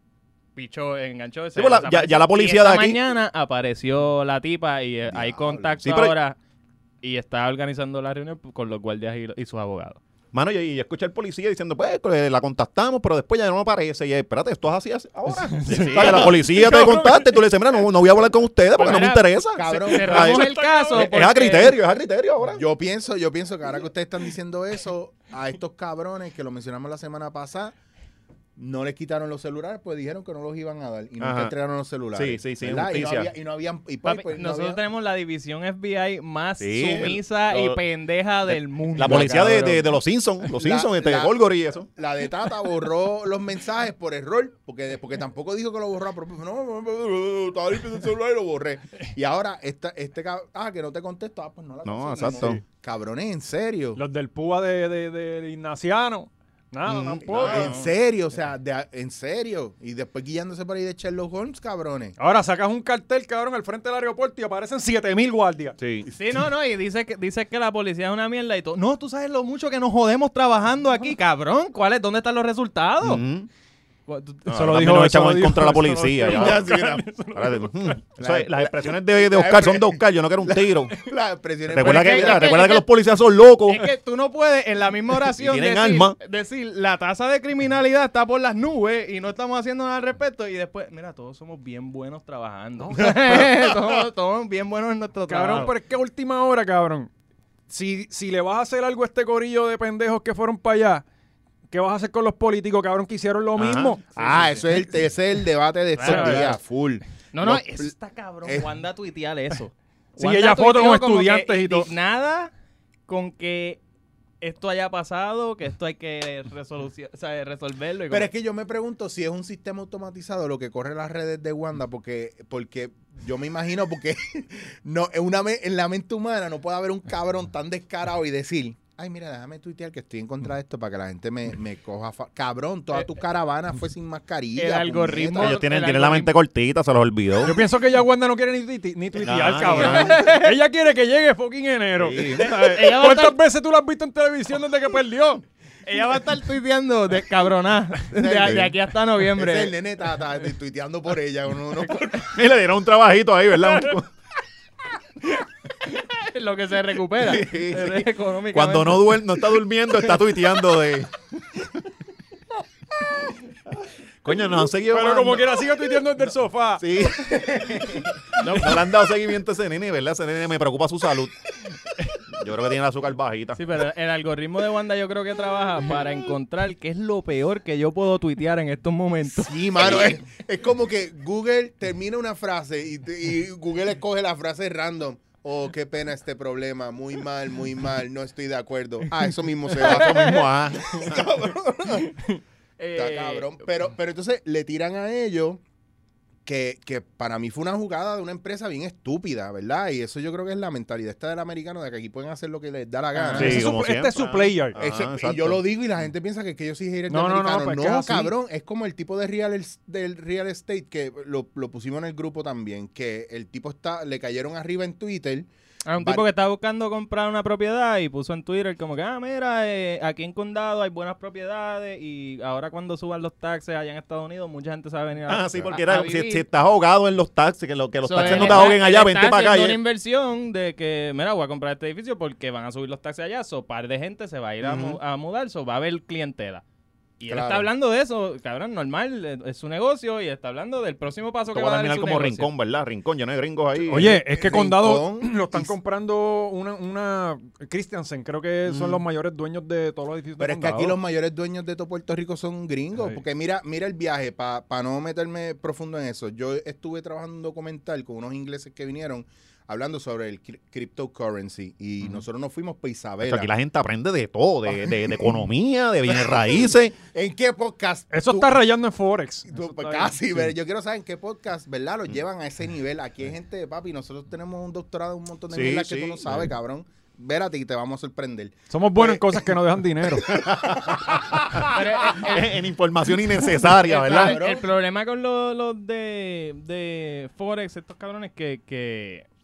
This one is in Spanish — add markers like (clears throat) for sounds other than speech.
pichó, enganchó. Sí, pues la- ya- ya la policía de aquí- mañana apareció la tipa y eh, hay contacto Sí, pero- ahora y está organizando la reunión con los guardias y, y sus abogados. Mano, y, y escuché al policía diciendo, pues, pues, la contactamos, pero después ya no aparece. Y espérate, esto es así, así ahora. O sea, la (laughs) policía te contacta y tú le dices, mira, no, no voy a hablar con ustedes porque no me mira, interesa. Cabrón. (laughs) Cerramos el caso. Es- Es a porque- criterio, es a criterio ahora. Yo pienso, yo pienso que ahora que ustedes están diciendo eso, a estos cabrones que lo mencionamos la semana pasada, no les quitaron los celulares, pues dijeron que no los iban a dar y nunca Ajá. entregaron los celulares. Sí, sí, sí, ¿verdad? Y no, justicia. había- y no habían. Y pues, Papi, pues, no nosotros habían- tenemos la división FBI más Sí, el- sumisa lo- y pendeja del mundo. la policía de, cabrón. de- de los Simpsons, los La- Simpsons, este la- Golgory y eso. La de Tata borró los mensajes por error, porque, porque tampoco dijo que lo borró a propósito. No, no, no, no, estaba limpio el celular y lo borré. Y ahora, esta, este cabrón, ah, que no te contesto, ah, pues no la No, consigo, exacto. no. Cabrones, en serio. Los del púa de, de, de Ignaciano. Nada, Mm, tampoco. no, en serio, o sea, de- en serio. Y después guiándose por ahí de Sherlock Holmes, cabrones. Ahora sacas un cartel, cabrón, al frente del aeropuerto y aparecen 7000 guardias. Sí. Sí, no, no, y dice que, dice que la policía es una mierda y todo. No, tú sabes lo mucho que nos jodemos trabajando aquí, cabrón. ¿Cuál es? ¿Dónde están los resultados? Mm. Cu- tú- Eso lo dijo- Ahora mismo eso nos echamos lo en dijo- contra de la eso lo policía. dijo ya. (laughs) Ya, sí, era- Ahora de- mm. O sea, La- las expresiones de, de Oscar son de Oscar, yo no quiero un tiro. Las expresiones- Recuerda que, es que- mira, es que- recuerda es que- que los policías son locos. Es que tú no puedes en la misma oración (laughs) Y tienen decir, alma. decir, la tasa de criminalidad está por las nubes y no estamos haciendo nada al respecto y después, mira, todos somos bien buenos (laughs) trabajando. (laughs) todos, todos bien buenos en nuestro Cabrón, trabajo. pero es que a última hora, cabrón. Si, si le vas a hacer algo a este corillo de pendejos que fueron para allá, ¿qué vas a hacer con los políticos, cabrón, que hicieron lo Ajá. mismo? Ah, eso es el, ese es el debate de estos Claro, días, claro. full. No, no, Los- eso está cabrón. es- Wanda tuitear eso. Sí, Wanda ella foto tuiteó con como que estudiantes y todo. indignada con que esto haya pasado, que esto hay que resolucio- o sea, resolverlo. y como- Pero es que yo me pregunto si es un sistema automatizado lo que corre las redes de Wanda, porque, porque yo me imagino, porque (laughs) no, en, una, me- en la mente humana no puede haber un cabrón tan descarado y decir, ay, mira, déjame tuitear que estoy en contra de esto para que la gente me, me coja. fa-". Cabrón, toda tu caravana fue sin mascarilla. el algoritmo- puñeta. Ellos tienen, el tienen la mente cortita, se los (laughs) olvidó. Yo pienso que ya Wanda no quiere ni, tuiti- ni tuitear, Ah, (laughs) cabrón. Ella quiere que llegue fucking enero. ¿Sabes? Ella va a ¿Cuántas estar- veces tú la has visto en televisión desde que perdió? Ella va a estar tuiteando de cabroná de, de aquí Ese hasta es el noviembre. nene está, está tuiteando por ella. uno- uno- (laughs) Y le dieron un trabajito ahí, (laughs) ¿verdad? Lo que se recupera. (laughs) sí. económicamente. Cuando no, duer- no está durmiendo, está tuiteando de. Coño, nos han seguido. Pero mandando- como quiera, sigue tuiteando desde el sofá. Sí. No, no le han dado seguimiento a ese nene, ¿verdad? Ese nene me preocupa su salud. Yo creo que tiene el azúcar bajita. Sí, pero el algoritmo de Wanda yo creo que trabaja para encontrar qué es lo peor que yo puedo tuitear en estos momentos. Sí, mano, es, es como que Google termina una frase y, te- y Google escoge la frase random. Oh, qué pena este problema. Muy mal, muy mal. No estoy de acuerdo. Ah, eso mismo se Eso va. mismo, (laughs) ah. Está Eh, cabrón. Pero, pero entonces le tiran a ellos que, que para mí fue una jugada de una empresa bien estúpida, ¿verdad? Y eso yo creo que es la mentalidad esta del americano de que aquí pueden hacer lo que les da la gana. Sí, Ese es su- como este siempre. es su player. Ah, Ese- y exacto. yo lo digo y la gente piensa que, que yo soy hater de No, no, no, americano. No, pues que es así. cabrón, es como el tipo de real es- del real estate que lo, lo pusimos en el grupo también, que el tipo está le cayeron arriba en Twitter. A un tipo que estaba buscando comprar una propiedad y puso en Twitter como que, ah, mira, eh, aquí en Condado hay buenas propiedades y ahora cuando suban los taxes allá en Estados Unidos, mucha gente sabe venir a Ah, sí, a- porque era, a si, vivir. si estás ahogado en los taxis, que, lo- que los So, taxis él no te está- ahoguen allá, él vente está para acá. haciendo una eh. inversión de que, mira, voy a comprar este edificio porque van a subir los taxes allá, so par de gente se va a ir a, mu- a mudar, so va a haber clientela. Y él Claro. está hablando de eso, cabrón, normal, eh, es su negocio y está hablando del próximo paso Esto que va va a a dar terminar su como negocio. rincón, ¿verdad? Rincón, lleno de gringos ahí. Oye, es que Condado Rincón (clears throat) lo están comprando una, una Christiansen, creo que Mm. son los mayores dueños de todos los edificios de Pero es que aquí Condado. los mayores dueños de todo Puerto Rico son gringos. Ay. Porque mira, mira el viaje, para no meterme profundo en eso. Yo estuve trabajando un documental con unos ingleses que vinieron hablando sobre el cri- cryptocurrency. Y nosotros nos fuimos para Esto, Isabela. aquí la gente aprende de todo, de, de- de economía, de bienes raíces. ¿En qué podcast? Eso tú- está rayando en Forex. Tú, Eso pues, está- Mm. casi, pero yo quiero saber en qué podcast, ¿verdad? Los llevan a ese nivel. Aquí hay gente de papi, nosotros tenemos un doctorado, un montón de Sí, mierdas que sí, tú no sabes, sí. cabrón. Vérate y te vamos a sorprender. Somos buenos en cosas que no dejan dinero. Pero, eh, en, en información innecesaria, El, ¿verdad? el- el problema con los, los de, de Forex, estos cabrones que, que